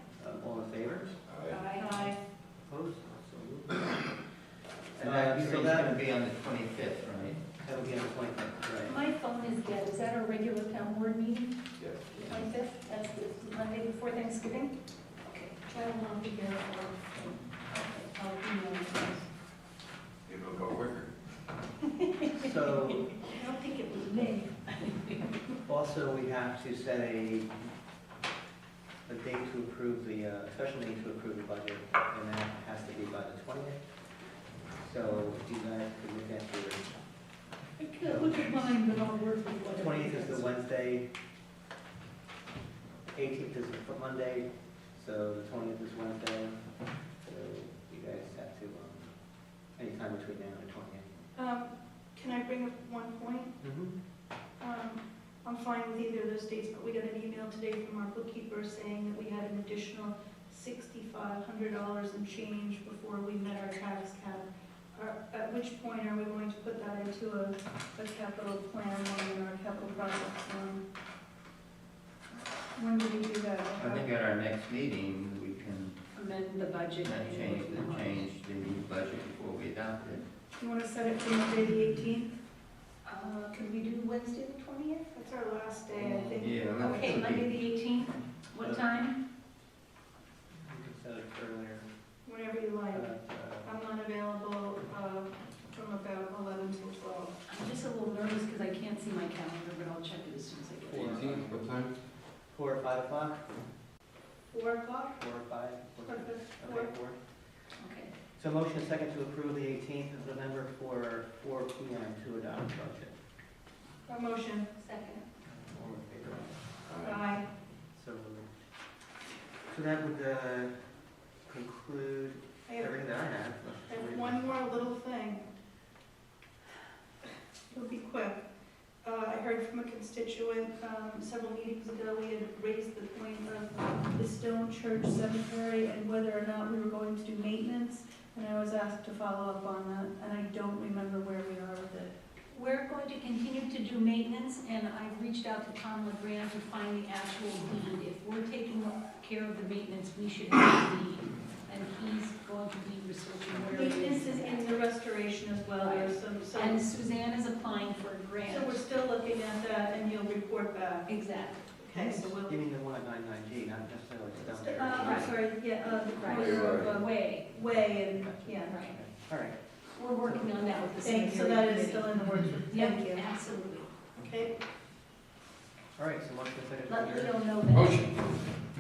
Uh, All in favor? Aye. Opposed? So moved. And that, Uh, so so that'll that, be on the twenty-fifth, right? that'll be on the twenty-fifth, right? My phone is dead. Is that our regular town board meeting, Yes. twenty-fifth? That's the Monday before Thanksgiving? Okay, try to not be here or, I'll be on the phone. It'll go quicker. So I don't think it was me. also, we have to set a, a date to approve the, uh, special meeting to approve the budget, and that has to be by the twentieth. So if you guys could look at your I could look at mine, but I'll work with whatever. Twentieth is the gets. Wednesday, eighteenth is the Monday, so the twentieth is Wednesday. So you guys have to, um, anytime between now and the twentieth. Um, Can I bring up one point? Mm-hmm. Um, I'm fine with either of those dates, but we got an email today from our bookkeeper saying that we had an additional $6,500 and change before we met our tax cap. Are- At which point are we going to put that into a a capital plan line or a capital projects line? When do we do that? I think at our next meeting, we can Amend the budget. then and- change, the change the new budget before we adopt it. You want to set it for Monday, the 18th? Uh, can we do Wednesday the twentieth? That's our last day, I think. Yeah. that Okay, would be- Monday the eighteenth, what time? You can set it earlier, Whenever you but, like. uh, I'm not available uh, from about 11 till 12. I'm just a little nervous because I can't see my calendar, but I'll check it as soon as I get it. Four. Eighteenth, what time? four or five o'clock, 4 o'clock? four or five? Four, Okay, four. four. Okay, So motion is second to approve the eighteenth of November for four P M to adopt budget. A motion. second. All in favor? Aye. So, so that would, uh, conclude I have everything that I have. I have one more little thing. It'll be quick. Uh, I heard from a constituent, um, several meetings ago, we had raised the point of the Stone Church Cemetery and whether or not we were going to do maintenance, and I was asked to follow up on that, and I don't remember where we are with it. We're going to continue to do maintenance, and I've reached out to Tom LeGrand to find the actual deed. If we're taking care of the maintenance, we should have the deed, and he's going to be researching where it is. Maintenance is in the restoration as well, there's some, some. And Suzanne is applying for a grant. So we're still looking at that, and you'll report back. Exactly. Okay, so we'll, You mean the one at nine nine G, not necessarily the down uh, I'm there. sorry, yeah, uh, the Right. corner of, uh, Way, Way and, yeah. right. All right, We're working on that with the cemetery. Thank, so that is still in the works. Yep, Thank you. absolutely. Okay. all right, so motion is second. Let to Leo know that. Motion.